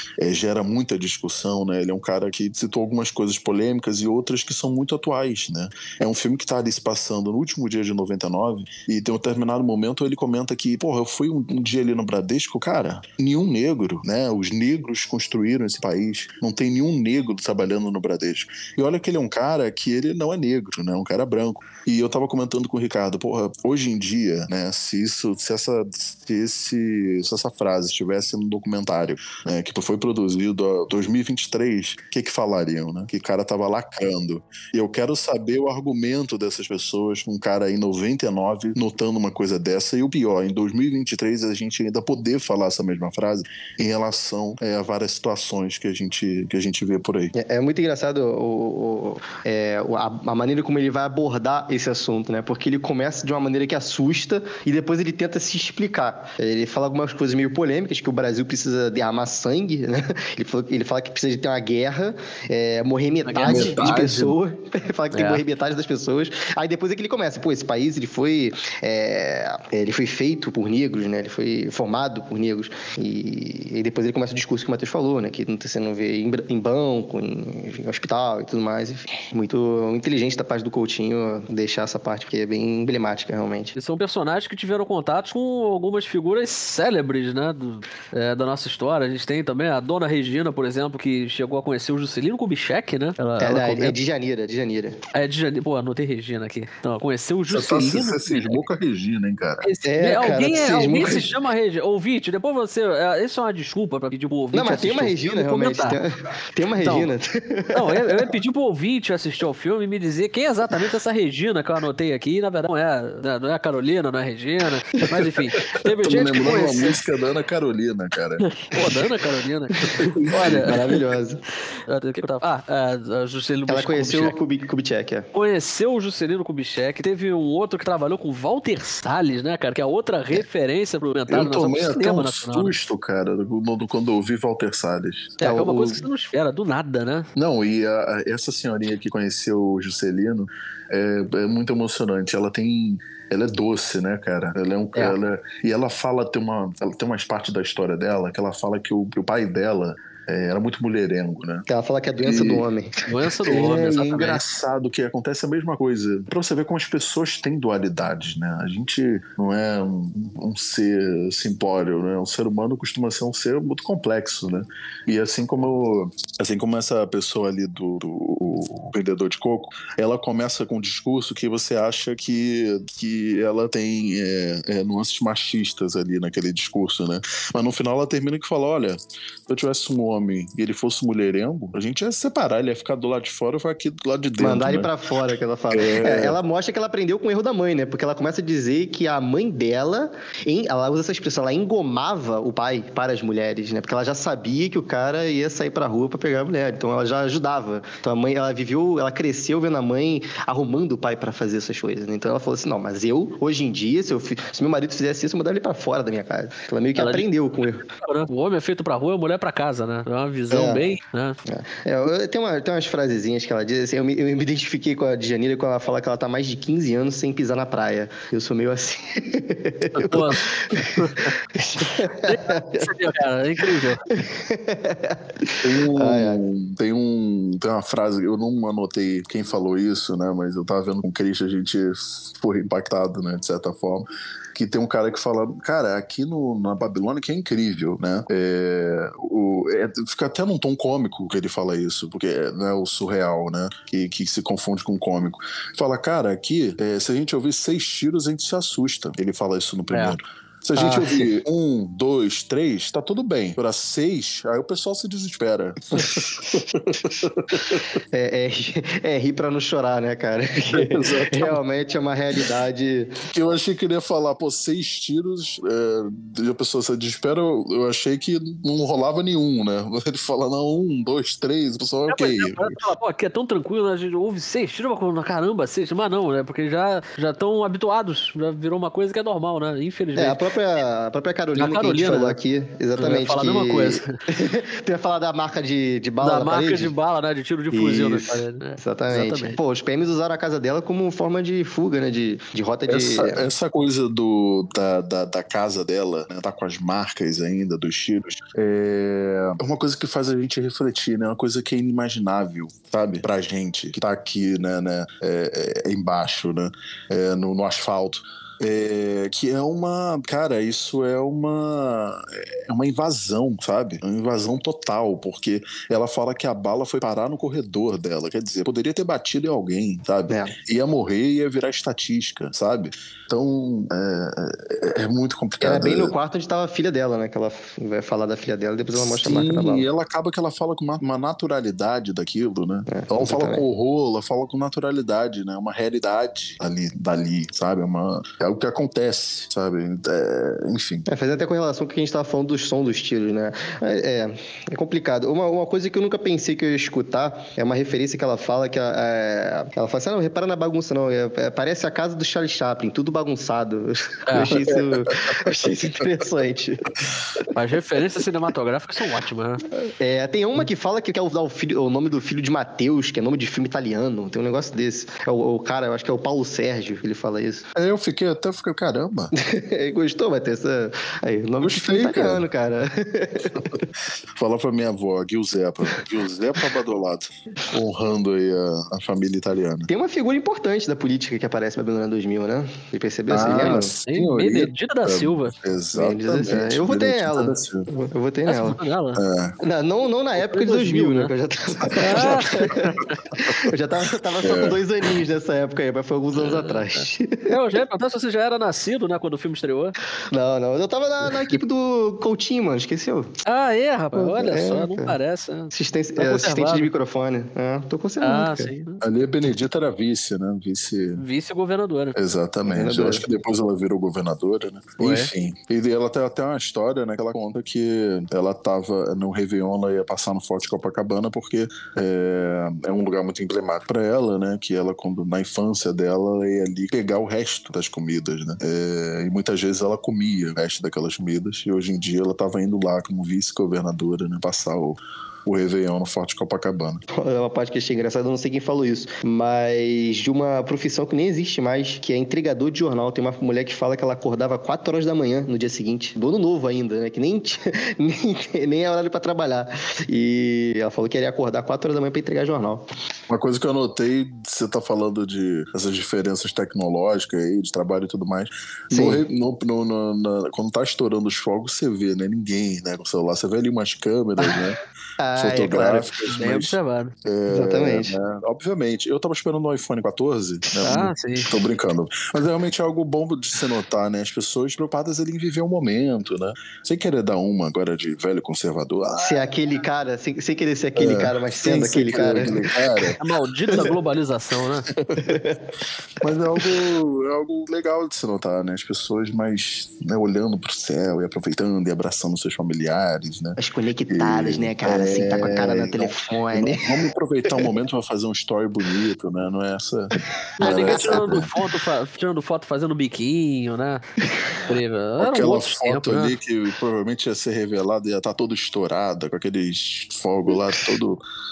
É, gera muita discussão, né? Ele é um cara que citou algumas coisas polêmicas e outras que são muito atuais, né? É um filme que tá ali se passando no último dia de 99 e tem um determinado momento ele comenta que, porra, eu fui um, um dia ali no Bradesco, cara, nenhum negro, né? Os negros construíram esse país, não tem nenhum negro trabalhando no Bradesco. E olha que ele é um cara que ele não é negro, né? Um cara branco. E eu tava comentando com o Ricardo, porra, hoje em dia, né, se isso, se essa, se esse, se essa frase estivesse no documentário, né, que foi produzido em 2023, o que que falariam, né? Que o cara tava lacrando. E eu quero saber o argumento dessas pessoas, um cara em 99 notando uma coisa dessa, e o pior, em 2023 a gente ainda poder falar essa mesma frase em relação é, a várias situações que a gente, que a gente vê por aí. É, é muito engraçado o, o, é, a, a, maneira como ele vai abordar esse assunto, né? Porque ele começa de uma maneira que assusta e depois ele tenta se explicar. Ele fala algumas coisas meio polêmicas, que o Brasil precisa derramar sangue, né? Ele fala, ele fala que precisa de ter uma guerra, é, morrer metade, metade, de pessoas. ele fala que tem que é. morrer metade das pessoas. Aí depois é que ele começa, pô, esse país ele foi, é, ele foi feito por negros, né? Ele foi formado por negros. E, e depois ele começa o discurso que o Matheus falou, né? Que você não vê em, em banco, em, em hospital e tudo mais. Enfim, muito inteligente da parte do Coutinho deixar essa parte que é bem emblemática, realmente. E são personagens que tiveram contatos com algumas figuras célebres, né? Do, é, da nossa história. A gente tem também a Dona Regina, por exemplo, que chegou a conhecer o Juscelino Kubitschek, né? Ela, é, ela é de Janeiro, é de Janeiro. É de Janeiro. Pô, anotei Regina aqui. Então, conheceu o Juscelino. Você, tá, você cismou com a Regina, hein, cara? Esse, é, alguém, cara, é, alguém se chama Regina. Ouvinte, depois você. É, isso é uma desculpa pra pedir pro ouvinte. Não, mas tem uma Regina, realmente. Tem, tem, uma então, Regina. Não, eu, eu ia pedir pro ouvinte assistir ao filme e me dizer quem é exatamente essa Regina que eu anotei aqui. E, na verdade, não é, né, não é a Carolina, não é a Regina. Mas enfim, teve Tô gente me lembrando uma música da Ana Carolina, cara. Pô, da Ana Carolina. Olha. Maravilhosa. Ah, a Juscelino Ela conheceu o Kubitschek, é. Conheceu o Juscelino Kubitschek. Teve um outro que trabalhou com Walter Salles, né, cara? Que é outra referência pro mental Eu tomei até um nacional, né? susto, cara, quando eu ouvi Walter Salles. É, é uma coisa que você não espera, do nada, né? Não, e a, essa senhorinha que conheceu o Juscelino é, é muito emocionante. Ela tem ela é doce, né, cara? Ela é um, é. Ela, é, e ela fala, tem uma, ela tem umas partes da história dela que ela fala que o, que o pai dela é, era muito mulherengo, né? Ela fala que é doença e... do homem. Doença do é, homem, exatamente. É engraçado que acontece a mesma coisa. Pra você ver como as pessoas têm dualidades, né? A gente não é um, um ser simplório, né? Um ser humano costuma ser um ser muito complexo, né? E assim como, assim como essa pessoa ali do, do vendedor de coco, ela começa com um discurso que você acha que, que ela tem é, é, nuances machistas ali naquele discurso, né? Mas no final ela termina que fala, olha, se eu tivesse um homem homem e ele fosse mulherengo, a gente ia separar, ele ia ficar do lado de fora e ficar aqui do lado de dentro. Mandar né? ele pra fora, que ela fala. É... É, ela mostra que ela aprendeu com o erro da mãe, né? Porque ela começa a dizer que a mãe dela, em, ela usa essa expressão, ela engomava o pai para as mulheres, né? Porque ela já sabia que o cara ia sair pra rua para pegar a mulher, então ela já ajudava. Então a mãe, ela viveu, ela cresceu vendo a mãe arrumando o pai para fazer essas coisas, né? Então ela falou assim: não, mas eu, hoje em dia, se, eu, se meu marido fizesse isso, eu mandava ele pra fora da minha casa. Ela meio que ela aprendeu com o erro. O homem é feito pra rua, a mulher pra casa, né? É uma visão é. bem né? É, é tem, uma, tem umas frasezinhas que ela diz, assim, eu me, eu me identifiquei com a Djanira quando ela fala que ela tá mais de 15 anos sem pisar na praia. Eu sou meio assim. Pô. cara, é incrível. Tem um, ai, ai. tem um. Tem uma frase, eu não anotei quem falou isso, né? Mas eu tava vendo com o Christian, a gente foi impactado, né? De certa forma que tem um cara que fala, cara, aqui no, na Babilônia que é incrível, né? É, o, é, fica até num tom cômico que ele fala isso, porque é né, o surreal, né? Que, que se confunde com cômico. Fala, cara, aqui, é, se a gente ouvir seis tiros, a gente se assusta. Ele fala isso no primeiro. Se a gente ah, ouvir um, dois, três, tá tudo bem. Para seis, aí o pessoal se desespera. é, é, é, rir pra não chorar, né, cara? realmente é uma realidade. Que eu achei que ele ia falar, pô, seis tiros, é, e a pessoa se desespera, eu, eu, achei que não rolava nenhum, né? Ele fala, não, um, dois, três, o pessoal, é, ok. Pô, aqui é tão tranquilo, né? a gente ouve seis tiros, caramba, seis, mas não, né? Porque já estão habituados, já virou uma coisa que é normal, né? Infelizmente. É, a própria, a própria Carolina, a Carolina que falou né? aqui, exatamente. falar que... a mesma coisa. tu ia falar da marca de, de bala Da marca parede? de bala, né? De tiro de fuzil Isso, parede, né? exatamente. exatamente. Pô, os PMs usaram a casa dela como forma de fuga, né? De, de rota de. Essa, essa coisa do, da, da, da, casa dela, né? Tá com as marcas ainda dos tiros. É uma coisa que faz a gente refletir, né? Uma coisa que é inimaginável, sabe? Pra gente que tá aqui, né? né é, é, embaixo, né? É, no, no asfalto É, que é uma. Cara, isso é uma. É uma invasão, sabe? Uma invasão total, porque ela fala que a bala foi parar no corredor dela. Quer dizer, poderia ter batido em alguém, sabe? É. Ia morrer e ia virar estatística, sabe? Então, é, é- é muito complicado. Era bem no quarto onde tava a filha dela, né? Que ela vai falar da filha dela, depois ela mostra a Sim, marca da bala. e ela acaba que ela fala com uma, uma naturalidade daquilo, né? É, ela fala com horror, ela fala com naturalidade, né? Uma realidade ali, dali, sabe? É, uma, é o que acontece, sabe? É, enfim. É, faz até com relação com o que a gente tava falando do som dos tiros, né? É, é, é complicado. Uma, uma coisa que eu nunca pensei que eu ia escutar é uma referência que ela fala que a- é, ela fala assim: ah, não, repara na bagunça, não. É, é, parece a casa do Charlie Chaplin, tudo bagunçado. Eu achei isso, achei isso interessante. As referências cinematográficas são ótimas, né? É, tem uma que fala que quer usar o, filho- o nome do filho de Mateus, que é nome de filme italiano. Tem um negócio desse. É o, o cara, eu acho que é o Paulo Sérgio que ele fala isso. Eu fiquei até, fiquei, caramba. Gostou, Matheus? Aí, nome de Gostei, filme italiano, cara. Fala pra minha avó, Giuseppa. Giuseppa Badolato. Honrando aí a, a família italiana. Tem uma figura importante da política que aparece na Babilônia 2000, né? Você percebeu? Ah, lembra? sim. Benedita da Silva. Exatamente. Eu votei Benedita nela. da Silva. Eu votei nela. É. Não, não, não na época de 2000, né? que Eu já tava, eu já tava, eu tava só É. com dois aninhos nessa época aí, mas foi alguns anos atrás. Eu já ia perguntar se você já era nascido, né, quando o filme estreou. Não, não. Eu tava na, na equipe do Coutinho, mano. Esqueceu? Ah, é, rapaz. Olha É, só, não cara. parece. né? Assistência, Tá é, assistente de microfone. É, tô conservando. Ah, cara. sim. Ali a Benedita era vice, né? Vice. Vice-governadora. Exatamente. Governadora. Eu acho que depois ela virou governadora, né? Ué. Enfim. E ela tem até uma história, né? Que ela conta que ela tava no Réveillon, ela ia passar no Forte Copacabana porque é, é um lugar muito emblemático pra ela, né? Que ela, quando na infância dela, ela ia ali pegar o resto das comidas, né? É, e muitas vezes ela comia o resto daquelas comidas. E hoje em dia ela tava indo lá como vice-governadora, né? Passar o, o Réveillon no Forte Copacabana. É uma parte que achei engraçada, eu não sei quem falou isso, mas de uma profissão que nem existe mais, que é entregador de jornal. Tem uma mulher que fala que ela acordava 4 horas da manhã no dia seguinte, do ano novo ainda, né? Que nem, nem, nem é horário pra trabalhar. E ela falou que ia acordar 4 horas da manhã pra entregar jornal. Uma coisa que eu notei, você tá falando de essas diferenças tecnológicas aí, de trabalho e tudo mais. No, no- no- no- na- quando tá estourando os fogos, você vê, né? Ninguém, né? Com o celular. Você vê ali umas câmeras, né? Ah, é claro. fotográficas, mas, observado. é, Exatamente. né, obviamente. Eu tava esperando o iPhone 14, né? Ah, sim. Tô brincando. Mas é realmente algo bom de se notar, né? As pessoas preocupadas ali em viver o momento, né? Sem querer dar uma agora de velho conservador. Ah, Ser aquele cara, sem, sem querer ser aquele É, cara, mas sendo aquele cara. aquele cara. A maldita globalização, né? Mas é algo, é algo legal de se notar, né? As pessoas mais né, olhando pro céu e aproveitando e abraçando seus familiares, né? As conectadas, né, cara? É, Assim, tá com a cara no então, telefone. Vamos aproveitar o momento pra fazer um story bonito, né? Não é essa. Não, não é ninguém essa- tirando foto, fa- tirando foto fazendo biquinho, né? Um Aquela outro foto tempo, né? ali que provavelmente ia ser revelada e ia estar toda estourada, com aqueles fogos lá, todo.